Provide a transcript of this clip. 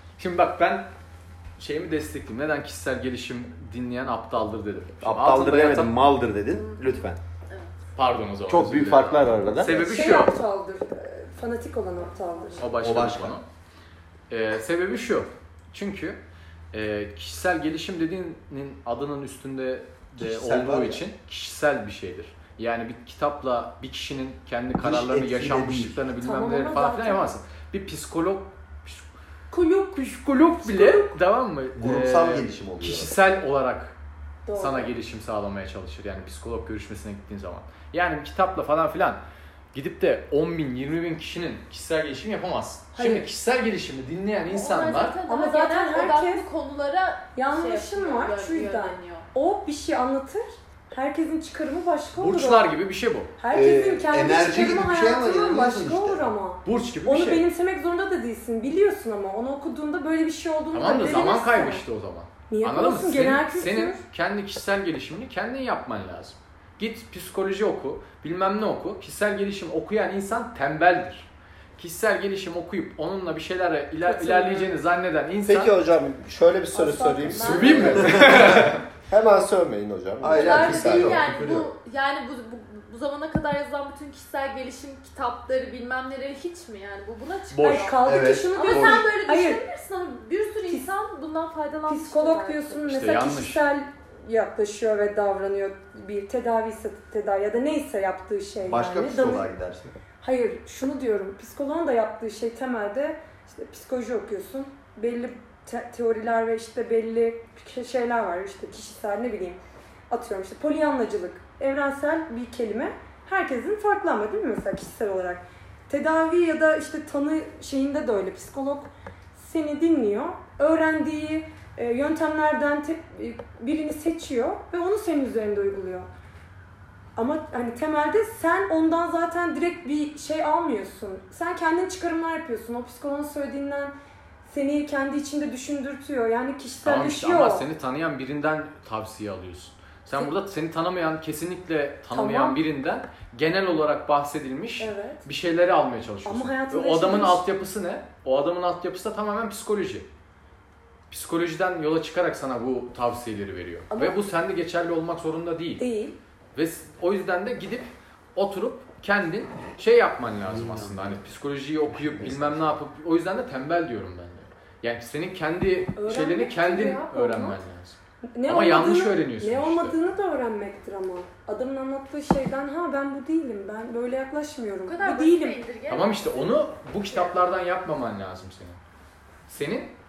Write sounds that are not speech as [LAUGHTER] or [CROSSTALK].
Şimdi bak ben şeyimi destekleyeyim. Neden kişisel gelişim dinleyen aptaldır dedim. Şimdi Aptaldır altında demedim, yatan- maldır dedin. Lütfen. Pardon o zaman. Çok özür büyük dilerim. farklar var arada. Sebebi şey şu. aptaldır. e, Fanatik olan aptaldır. O başka, O başka. bir konu. Ee, sebebi şu. Çünkü e, kişisel gelişim dediğinin adının üstünde de Kişisel var olduğu ya. için kişisel bir şeydir. Yani bir kitapla bir kişinin kendi Dış kararlarını, etkiyle yaşanmışlıklarını bilmem Tamam, neleri ama falan filan zaten- yapamazsın. Bir psikolog psikolog, psikolog bile tamam mı? Ee, gelişim oluyor. Kişisel olarak Doğru. sana gelişim sağlamaya çalışır. Yani psikolog görüşmesine gittiğin zaman. Yani bir kitapla falan filan gidip de 10 bin, 20 bin kişinin kişisel gelişimi yapamazsın. Şimdi Hayır. kişisel gelişimi dinleyen Onlar insanlar zaten Ama ama zaten genel herkes- odaklı konulara Yanlışım şey var yapıyor, şu yüzden. yönleniyor. O bir şey anlatır. Herkesin çıkarımı başka olur. burçlar gibi bir şey bu. Herkesin Ee, kendi enerji gibi çıkarımı bir şey ama hayatının inanıyorsun başka işte. olur ama. Burç gibi bir Onu şey. benimsemek zorunda da değilsin. Biliyorsun ama onu okuduğunda böyle bir şey olduğunu Tamam da da zaman bilemezsin. kaybı işte o zaman. Niye Anladın mı? konuşsun? Senin- Genel kültür. senin kendi kişisel gelişimini kendin yapman lazım. Git psikoloji oku, bilmem ne oku. Kişisel gelişim okuyan insan tembeldir. Kişisel gelişim okuyup onunla bir şeylere iler- Katılıyorum. ilerleyeceğini zanneden insan... Peki hocam şöyle bir soru Asla sorayım. ben- Söveyim mi? [LAUGHS] Hemen sövmeyin hocam. Hayır, Bunlar kişisel değil yok, yani küfür bu yok. yani bu, bu bu zamana kadar yazılan bütün kişisel gelişim kitapları bilmem neleri hiç mi yani bu buna çıkıyor. Boş. Hayır, kaldı Evet. ki şunu Ama diyorsun. sen böyle Hayır. düşünebilirsin ama bir sürü insan bundan faydalanmış. Psikolog diyorsun İşte mesela yanlış. kişisel yaklaşıyor ve davranıyor bir tedavi ise tedavi ya da neyse yaptığı şey Başka yani. psikoloğa Danış- gidersin. Hayır şunu diyorum psikoloğun da yaptığı şey temelde işte psikoloji okuyorsun belli te- teoriler ve işte belli şey- şeyler var işte kişisel ne bileyim atıyorum işte polyanlacılık evrensel bir kelime herkesin farklı ama değil mi mesela kişisel olarak tedavi ya da işte tanı şeyinde de öyle psikolog seni dinliyor öğrendiği e, yöntemlerden te- e, birini seçiyor ve onu senin üzerinde uyguluyor. Ama hani temelde sen ondan zaten direkt bir şey almıyorsun. Sen kendin çıkarımlar yapıyorsun. O psikoloğun söylediğinden seni kendi içinde düşündürtüyor. Yani Tamam işte kişiselleşiyor. ama seni tanıyan birinden tavsiye alıyorsun. Sen Se- burada seni tanımayan, kesinlikle tanımayan Tamam. birinden genel olarak bahsedilmiş Evet. bir şeyleri almaya çalışıyorsun. Ama hayatında Ve o adamın yaşamış- altyapısı ne? O adamın altyapısı da tamamen psikoloji. Psikolojiden yola çıkarak sana bu tavsiyeleri veriyor. Ama- Ve bu sende geçerli olmak zorunda değil. Değil. Ve s- o yüzden de gidip oturup kendin şey yapman lazım aslında. Hani psikolojiyi okuyup bilmem ne yapıp o yüzden de tembel diyorum ben de. Yani senin kendi Öğrenmek şeylerini kendin ya, olmaz. öğrenmen lazım. Ne Ama yanlış olmadığını- öğreniyorsun Ne işte. olmadığını da öğrenmektir ama. Adamın anlattığı şeyden ha ben bu değilim. Ben böyle yaklaşmıyorum. Bu kadar bu basit değilim. değilim. indirgen. Tamam işte onu bu kitaplardan yapmaman lazım senin. Senin